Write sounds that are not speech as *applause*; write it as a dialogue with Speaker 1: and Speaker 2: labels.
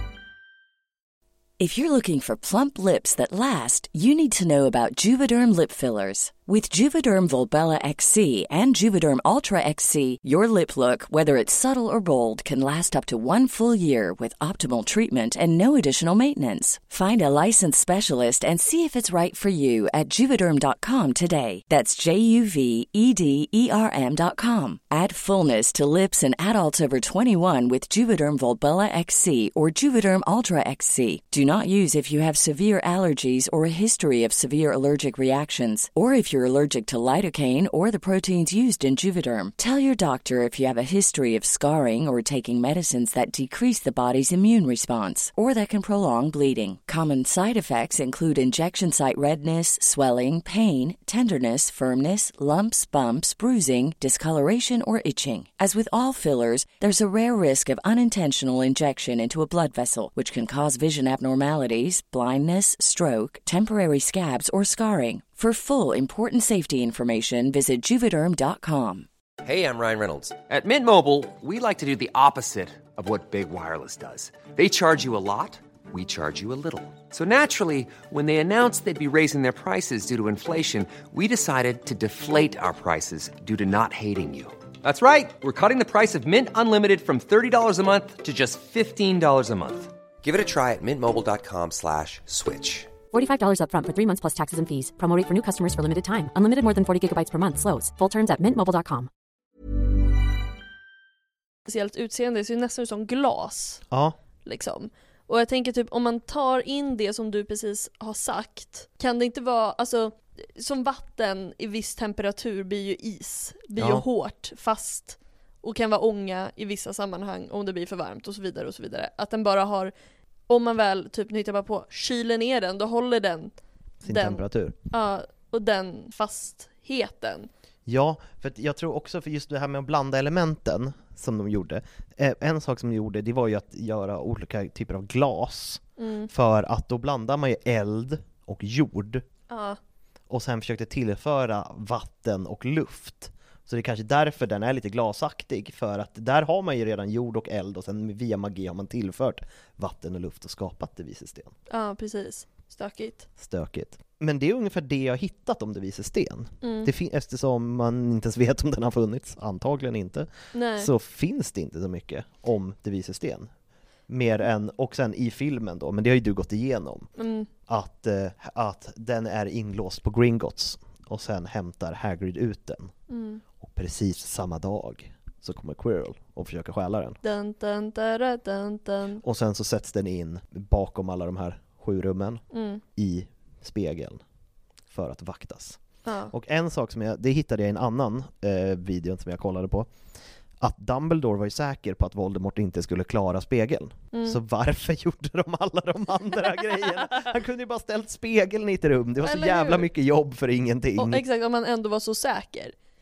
Speaker 1: If you're looking for plump lips that last, you need to know about Juvederm lip fillers. With Juvederm Volbella XC and Juvederm Ultra XC, your lip look, whether it's subtle or bold, can last up to one full year with optimal treatment and no additional maintenance. Find a licensed specialist and see if it's right for you at juvederm.com today. That's J U V E D E R M.com. Add fullness to lips in adults over 21 with Juvederm Volbella XC or Juvederm Ultra XC. Do not use if you have severe allergies or a history of severe allergic reactions, or if you're you're allergic to lidocaine or the proteins used in Juvederm. Tell your doctor if you have a history of scarring or taking medicines that decrease the body's immune response or that can prolong bleeding. Common side effects include injection site redness, swelling, pain, tenderness, firmness, lumps, bumps, bruising, discoloration, or itching. As with all fillers, there's a rare risk of unintentional injection into a blood vessel, which can cause vision abnormalities, blindness, stroke, temporary scabs, or scarring. For full important safety information, visit juvederm.com.
Speaker 2: Hey, I'm Ryan Reynolds. At Mint Mobile, we like to do the opposite of what Big Wireless does. They charge you a lot, we charge you a little. So naturally, when they announced they'd be raising their prices due to inflation, we decided to deflate our prices due to not hating you. That's right. We're cutting the price of Mint Unlimited from $30 a month to just $15 a month.
Speaker 3: Give it a try at mintmobile.com slash switch.
Speaker 4: $45 upfront for three months plus taxes and fees. Promo rate for new customers for limited time. Unlimited more than 40 gigabytes per month. Slows. Full terms at mintmobile.com.
Speaker 5: speciellt utseende, det ser ju nästan ut som glas.
Speaker 6: Ja.
Speaker 5: Liksom. Och jag tänker typ om man tar in det som du precis har sagt, kan det inte vara, alltså som vatten i viss temperatur blir ju is, blir ju
Speaker 6: Ja.
Speaker 5: hårt, fast och kan vara ånga i vissa sammanhang om det blir för varmt och så vidare och så vidare. Att den bara har, om man väl typ, nu hittar jag bara på, kyler ner den, då håller den
Speaker 6: Sin
Speaker 5: den,
Speaker 6: temperatur.
Speaker 5: Ja, och den fastheten.
Speaker 6: Ja, för att jag tror också för just det här med att blanda elementen som de gjorde. Eh, En sak som de gjorde, det var ju att göra olika typer av glas.
Speaker 5: Mm.
Speaker 6: För att då blandar man ju eld och jord
Speaker 5: Ja.
Speaker 6: och sen försökte tillföra vatten och luft. Så det är kanske därför den är lite glasaktig, för att där har man ju redan jord och eld och sen via magi har man tillfört vatten och luft och skapat det vises sten.
Speaker 5: Ja, precis. Stökigt.
Speaker 6: Stökigt. Men det är ungefär det jag har hittat om det vises sten.
Speaker 5: Mm.
Speaker 6: Det fin- eftersom man inte ens vet om den har funnits, antagligen inte,
Speaker 5: Nej.
Speaker 6: så finns det inte så mycket om det vises sten. Mer än, och sen i filmen då, men det har ju du gått igenom
Speaker 5: Mm.
Speaker 6: att, eh, att den är inlåst på Gringotts och sen hämtar Hagrid ut den.
Speaker 5: Mm.
Speaker 6: Och precis samma dag så kommer Quirrell och försöker stjäla den.
Speaker 5: Dun, dun, dun, dun, dun.
Speaker 6: Och sen så sätts den in bakom alla de här sju rummen
Speaker 5: Mm.
Speaker 6: i spegeln för att vaktas.
Speaker 5: Ja.
Speaker 6: Och en sak som jag, det hittade jag i en annan eh, video som jag kollade på, att Dumbledore var ju säker på att Voldemort inte skulle klara spegeln.
Speaker 5: Mm.
Speaker 6: Så varför *laughs* gjorde de alla de
Speaker 5: *laughs*
Speaker 6: andra grejerna? Han kunde ju bara ställt spegeln i ett rum, det var så
Speaker 5: Eller
Speaker 6: jävla
Speaker 5: hur?
Speaker 6: mycket jobb för ingenting.
Speaker 5: Och, exakt, om han ändå var så säker.